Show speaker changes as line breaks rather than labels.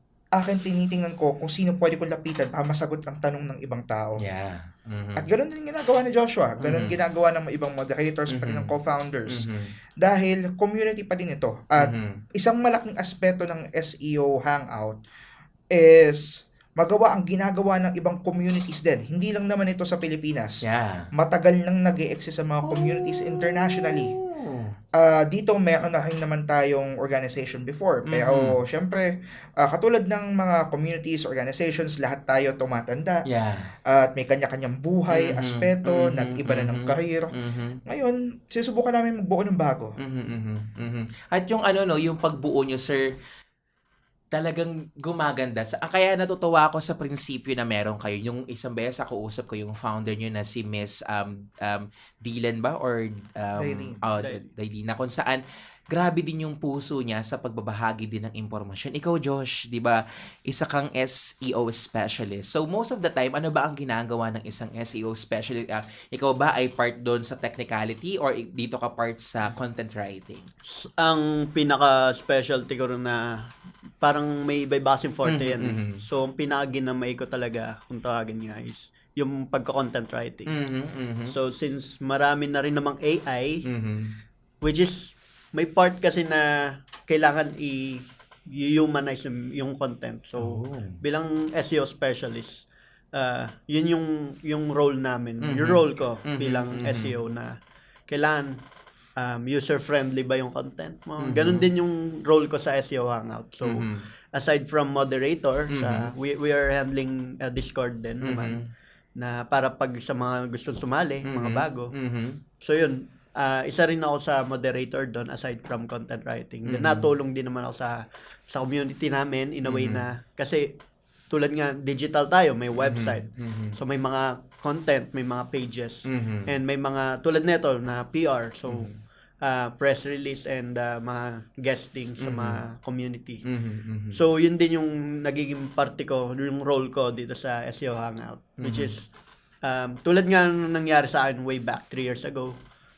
akin tinitingnan ko kung sino pwede kong lapitan para masagot ang tanong ng ibang tao.
Yeah. Mhm.
At ganoon din ginagawa ni Joshua. Ganoon
Mhm.
ginagawa ng ibang moderators, pati
Mhm.
ng co-founders.
Mhm.
Dahil community pa din ito. At
Mhm.
isang malaking aspeto ng SEO Hangout is magawa ang ginagawa ng ibang communities din. Hindi lang naman ito sa Pilipinas.
Yeah.
Matagal nang nag exist sa mga communities internationally.
Oh.
Ah, dito meron na rin naman tayong organization before. Pero syempre, ah, katulad ng mga communities, organizations, lahat tayo tumatanda.
Yeah.
At may kanya-kanyang buhay,
Mhm,
aspeto,
mhm,
nag-iba na ng career.
Mhm.
Ngayon, sinusubukan namin magbuo ng bago.
Mhm, mhm, mhm. At yung ano no, yung pagbuo nyo, sir, talagang gumaganda. Sa, ah, kaya natutuwa ako sa prinsipyo na meron kayo. Yung isang beses ako usap ko yung founder nyo na si Miss um, um, Dylan ba? Or um,
Dailene.
oh,
Dailene.
Dailene. Na kung saan grabe din yung puso niya sa pagbabahagi din ng impormasyon. Ikaw, Josh, di ba, isa kang SEO specialist. So, most of the time, ano ba ang ginagawa ng isang SEO specialist? Ah, ikaw ba ay part doon sa technicality or dito ka part sa content writing?
Ang pinaka-specialty ko na parang may iba basing forte
Mhm,
yan. eh.
mhm.
So, ang pinaka-ginamay ko talaga, kung tawagin nga is, yung pagka-content writing.
Mhm, mhm.
So, since marami na rin namang AI,
Mhm.
which is, may part kasi na kailangan i- i-humanize yung, content. So,
Oh.
bilang SEO specialist, ah yun yung yung role namin,
Mhm.
yung role ko
Mhm,
bilang
mhm.
SEO na kailangan um, user-friendly ba yung content mo.
Mhm.
Ganon din yung role ko sa SEO Hangout. So,
Mhm.
aside from moderator, sa,
Mhm.
we, we are handling uh, Discord din naman
Mhm.
na para pag sa mga gustong sumali, mga
Mhm.
bago.
Mhm.
So yun, ah, isa rin ako sa moderator doon aside from content writing.
Mhm.
Natulong din naman ako sa sa community namin in a way
Mhm.
na kasi tulad nga digital tayo, may website.
Mhm.
So may mga content, may mga pages
Mhm.
and may mga tulad nito na PR. So
Mhm.
ah, press release and ah, mga guesting sa
Mhm.
mga community.
Mhm. Mhm.
So, yun din yung nagiging parte ko, yung role ko dito sa SEO Hangout. Which
Mhm.
is, um, tulad nga nangyari sa akin way back 3 years ago,